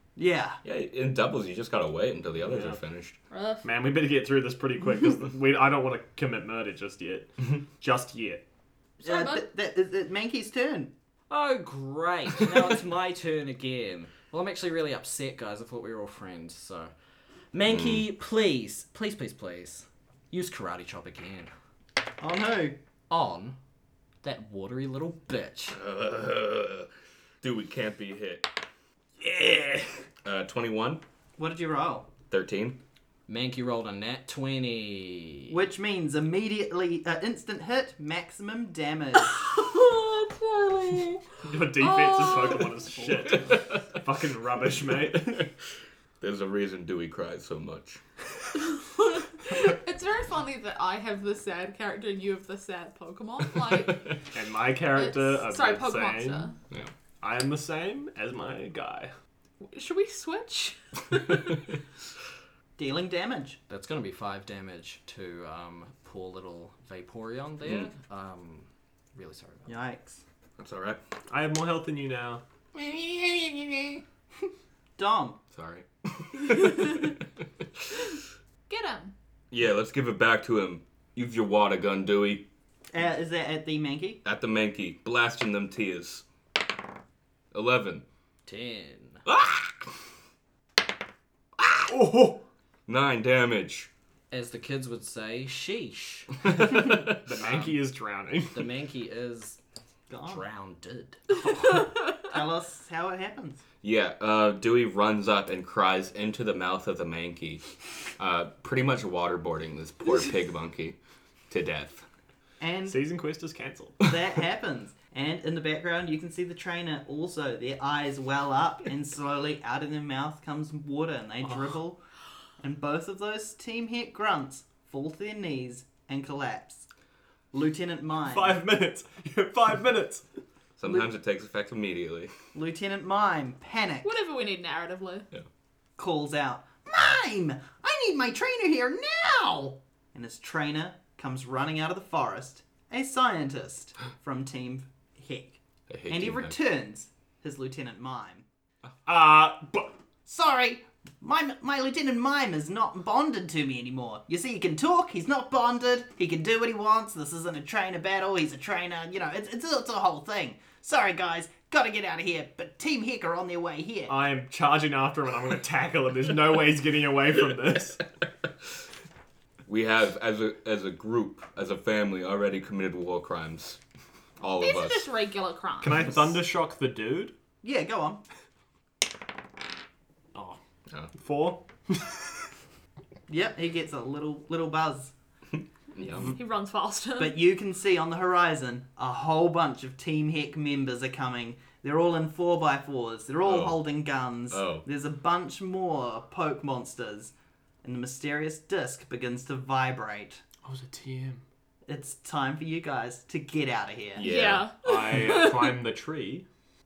Yeah. Yeah, in doubles, you just gotta wait until the others are finished. rough. Man, we better get through this pretty quick because we I don't want to commit murder just yet. just yet. Sorry, bud. Uh, th- th- th- th- Mankey's turn. Oh, great. Now it's my turn again. Well, I'm actually really upset, guys. I thought we were all friends, so. Mankey, please, please, please, please, use Karate Chop again. On who? On that watery little bitch. Dude, we can't be hit. Yeah. Uh, 21, What did you roll? 13. Mankey rolled a nat 20. Which means immediately, uh, instant hit, maximum damage. Oh, Charlie. Your defensive Oh. Pokemon is shit. Fucking rubbish, mate. There's a reason Dewey cries so much. it's very funny that I have the sad character and you have the sad Pokemon. Like, And my character, I'm it's, sorry, the Pokemonster. same. I am the same as my guy. Should we switch? Dealing damage. That's going to be 5 damage to um, poor little Vaporeon there. Um, really sorry about Yikes. That's alright. I have more health than you now. Dom. Sorry. Get him. Yeah, let's give it back to him. Use your water gun, Dewey. Uh, is that at the Mankey? At the Mankey, blasting them tears. 11, that. 10. 9 damage. As the kids would say, sheesh. The Mankey is drowning. The Mankey is Gone. drowned. Tell us how it happens. Yeah, uh, Dewey runs up and cries into the mouth of the Mankey, uh, pretty much waterboarding this poor pig monkey to death. And Season quest is cancelled. that happens. And in the background, you can see the trainer also, their eyes well up, and slowly out of their mouth comes water, and they dribble. And both of those team hit grunts fall to their knees and collapse. Lieutenant Mime. Five minutes. Five minutes. Sometimes it takes effect immediately. Lieutenant Mime, panic, Whatever we need narratively. calls out, Mime! I need my trainer here now! And his trainer comes running out of the forest, a scientist from Team Heck. I hate And he you, Mac. returns his Lieutenant Mime. Uh, but Sorry, my my lieutenant mime is not bonded to me anymore. You see, he can talk. He's not bonded. He can do what he wants. This isn't a trainer battle. He's a trainer. You know, it's it's, it's a whole thing. Sorry, guys, gotta get out of here. But Team Hick are on their way here. I am charging after him and I'm going to tackle him. There's no way he's getting away from this. We have, as a as a group, as a family, already committed war crimes. All These of are us. just regular crimes. Can I thundershock the dude? yeah, go on. Oh. Oh. Four? Yep, he gets a little little buzz. Yum. He runs faster. But you can see on the horizon a whole bunch of Team Heck members are coming. They're all in 4x4s. They're all Oh. holding guns. Oh. There's a bunch more poke monsters. And the mysterious disc begins to vibrate. I was a TM. It's time for you guys to get out of here. Yeah. yeah. I climb the tree.